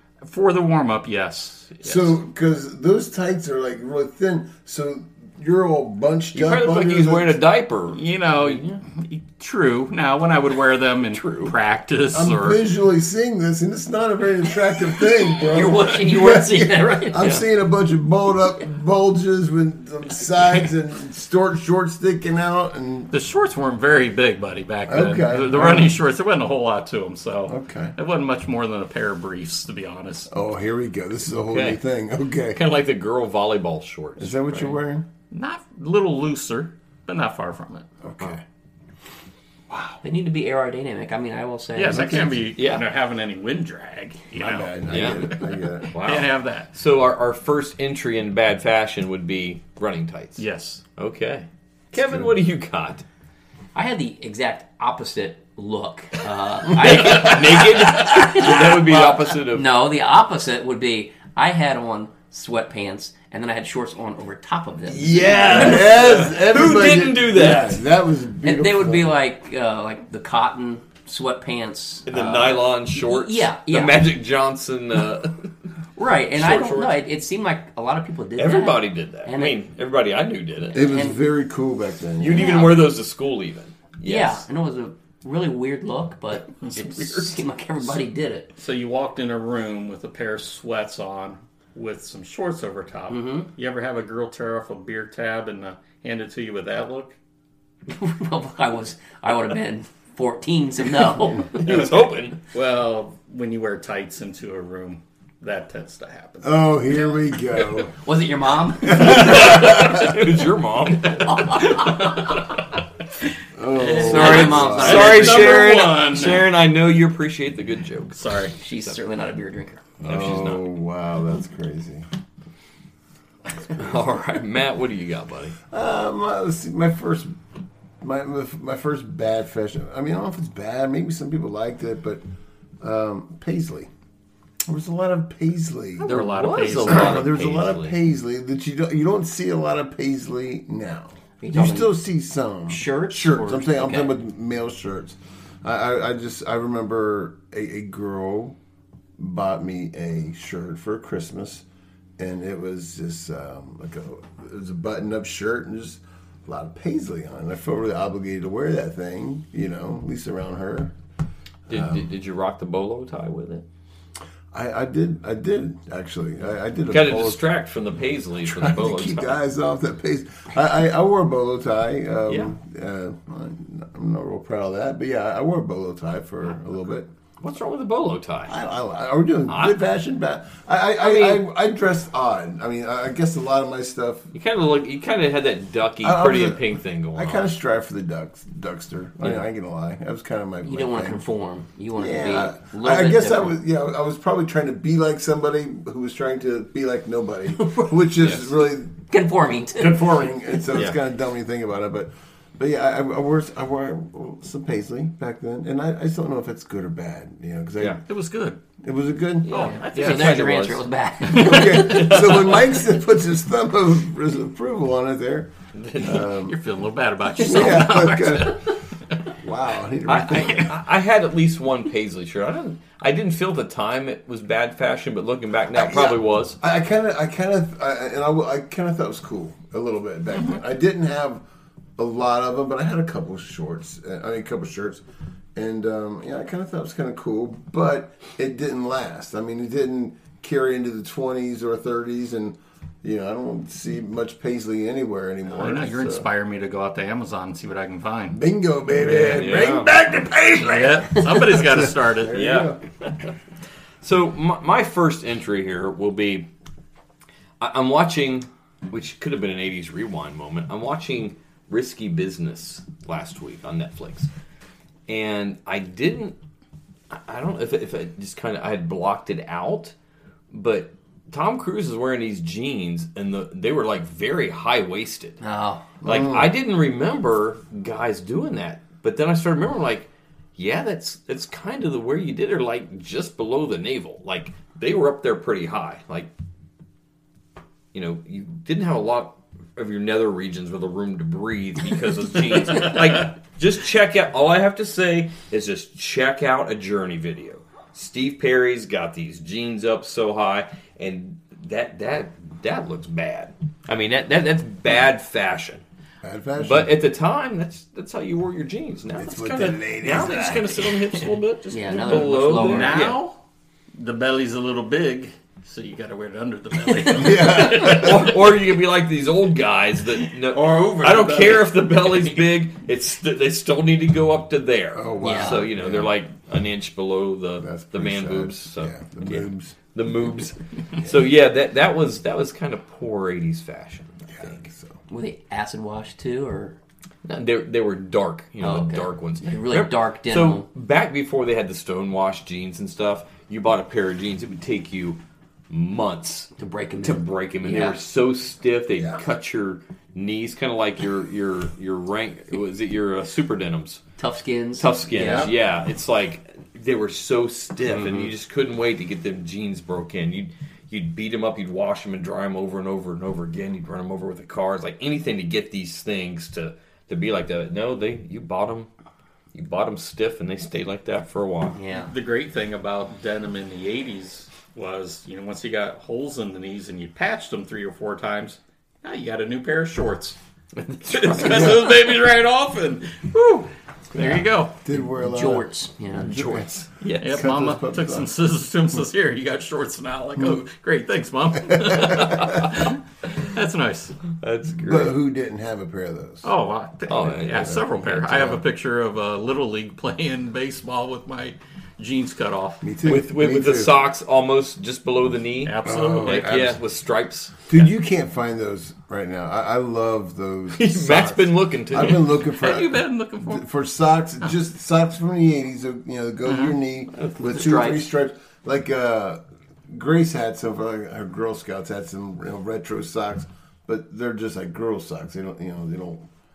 For the warm up, yes. So, because those tights are like really thin, so you're all bunched You up. probably look like under he's the- wearing a diaper. You know, true. Now, when I would wear them in practice I'm or visually seeing this, and it's not a very attractive thing, bro. You're watching- you weren't seeing that, right? I'm Yeah. seeing a bunch of bowled up bulges with um, sides and short shorts sticking out, and The shorts weren't very big, buddy, back then. Okay. The, the running shorts, there wasn't a whole lot to them, so Okay. it wasn't much more than a pair of briefs, to be honest. Oh, here we go. This is a whole Okay. new thing. Okay, kind of like the girl volleyball shorts. Is that what you're wearing? Not a little looser, but not far from it. Okay. They need to be aerodynamic. I mean, I will say. Yes, I can't be you know, having any wind drag. You know? Wow. Can't have that. So our, our first entry in bad fashion would be running tights. Yes. Okay. Kevin, what do you got? I had the exact opposite look. Uh, naked? that would be the opposite of. No, the opposite would be I had on sweatpants and then I had shorts on over top of them. Yes, yes. Everybody didn't do that? Yes, that was And they would be beautiful. like uh, like the cotton sweatpants And the uh, nylon shorts. Yeah, yeah. The Magic Johnson. Uh, Right, and I short don't shorts. know. It, it seemed like a lot of people did. Everybody that. did that. And I mean, everybody I knew did it. It was very cool back then. You'd even Yeah. wear those to school, even. Yeah, and it was a really weird look, but it seemed like everybody did it. So you walked in a room with a pair of sweats on with some shorts over top. Mhm. You ever have a girl tear off a beer tab and uh, hand it to you with that look? well, I was, I would have been 14, so no. I was hoping. Well, when you wear tights into a room, that tends to happen. Oh, here we go. Was it your mom? It was your mom. Oh, sorry, my God. sorry, That's number Sharon. one. Sharon, I know you appreciate the good joke. Sorry, she's certainly not a beer drinker. No, she's not. Oh, wow, that's crazy. All right, Matt, what do you got, buddy? Uh, my, let's see, my first, my my first bad fashion. I mean, I don't know if it's bad. Maybe some people liked it, but um, paisley. There was a lot of paisley. There were a lot of was a paisley. lot of there was a lot of paisley. paisley that you don't you don't see a lot of paisley now. Are You, you talking still see some shirts Shirts. or- I'm saying I'm okay. talking about male shirts. I, I, I just I remember a, a girl bought me a shirt for Christmas, and it was just um, like a it was a button up shirt and just a lot of paisley on. it. I felt really obligated to wear that thing, you know, at least around her. Did, did, did you rock the bolo tie with it? I, I did I did actually I, I did a Got to full- distract from the paisley from the trying bolo to keep tie. the eyes off that pace. I, I, I wore a bolo tie. Um, Yeah. uh, I'm I'm not real proud of that, but yeah, I wore a bolo tie for a little bit. What's wrong with a bolo tie? I, I, I, are we doing good fashion? Bad? I I, I, I, I, dressed odd. I mean, I, I guess a lot of my stuff. You kind of look. You kind of had that ducky, I- I pretty was and a- pink thing going I on. kind of strive for the ducks, duckster. I, mean, Yeah. I ain't gonna lie. That was kind of my. You don't want to conform. You want to be. a little I, I bit guess I different. was, yeah, I was probably trying to be like somebody who was trying to be like nobody, which is really Conforming to- conforming. And so Yeah. it's kind of dumb when you think about it, but but yeah, I, I wore I wore some paisley back then, and I, I just don't know if it's good or bad, you know, because Yeah. It was good. It was a good. Yeah. Oh, I think So it there's kinda your answer. was. It was bad. okay, so when Mike said, puts his thumb of his approval on it, there, You're feeling a little bad about yourself. yeah, now, like, aren't uh, wow. I, need to rethink. I, I, I had at least one paisley shirt. I didn't. I didn't feel at the time it was bad fashion, but looking back now, it probably was. I kind of, I kind of, I, and I, will- I kind of thought it was cool a little bit back Mm-hmm. then. I didn't have a lot of them, but I had a couple shorts. uh, I mean, a couple shirts, and um, yeah, I kind of thought it was kind of cool, but it didn't last. I mean, it didn't carry into the twenties or thirties, and you know, I don't see much paisley anywhere anymore. I know you're so. inspiring me to go out to Amazon and see what I can find. Bingo, baby! Yeah. Bring back the paisley. Yeah, somebody's got to start it. There you Yeah. go. so my, my first entry here will be I, I'm watching which could have been an 80s rewind moment. I'm watching Risky Business last week on Netflix. And I didn't, I I don't know if, if I just kind of, I had blocked it out, but Tom Cruise is wearing these jeans and the, they were like very high waisted. Oh. Like, Mm. I didn't remember guys doing that. But then I started remembering, like, yeah, that's that's kind of the where you did her, like just below the navel. Like they were up there pretty high. Like you know, you didn't have a lot of your nether regions with a room to breathe because of jeans. like, just check out. All I have to say is just check out a Journey video. Steve Perry's got these jeans up so high, and that that that looks bad. I mean, that, that that's bad fashion. Bad fashion. But at the time, that's that's how you wore your jeans. Now it's, what kind of the ladies now they just like. kind of sit on the hips a little bit. Just Yeah, a now little they're much below lower. the- yeah. Now the belly's a little big, so you got to wear it under the belly. or, or you can be like these old guys that no, or over I the don't belly. care if the belly's big; it's st- they still need to go up to there. Oh wow. Yeah. So you know they're like an inch below the the pretty man sad. boobs. So yeah, the boobs. the moobs. so yeah, that that was that was kind of poor '80s fashion. I think. Were they acid wash too, or No, they, they were dark, you know, Oh, okay. the dark ones. Like really dark denim. So back before they had the stonewashed jeans and stuff, you bought a pair of jeans. It would take you months to break them. To break them, and they Mm-hmm. Yeah. were so stiff they would cut your knees, kind of like your your your rank. Was it your uh, super denims? tough skins? Tough skins. Yeah. Yeah. it's like they were so stiff, and Mhm. you Mm-hmm. just couldn't wait to get them jeans broke in. You'd you'd beat them up, you'd wash them and dry them over and over and over again. You'd run them over with the cars, like anything to get these things to to be like that. No, they you bought them, you bought them stiff, and they stayed like that for a while. Yeah. The great thing about denim in the 80s was, you know, once you got holes in the knees and you patched them three or four times, now you got a new pair of shorts. It's cut those babies right off, and whew, there you go. Did wear a lot of- Jorts, you know, jorts. Yeah, Yep, Cut Mama those puppies took some off. scissors to him. Says, "Here, you got shorts now." Like, oh, great, thanks, Mom. That's nice. That's But who didn't have a pair of those? Oh, I, Oh, yeah, yeah, yeah. several pair. I have a picture of a little league playing baseball with my jeans cut off. Me too. With with, Me with the too. socks almost just below the knee. Absolutely. Heck Oh, yeah, with stripes. Dude, you can't find those right now. I, I love those. Matt's socks. been looking, too. I've been looking for. Have you been looking for? for socks? Just socks from the eighties. You know, go to your knee Uh-huh. with two or three Stripes. stripes. Like uh, Grace had some. Like her Girl Scouts had some you know, retro socks, but they're just like girl socks. They don't. You know, they don't.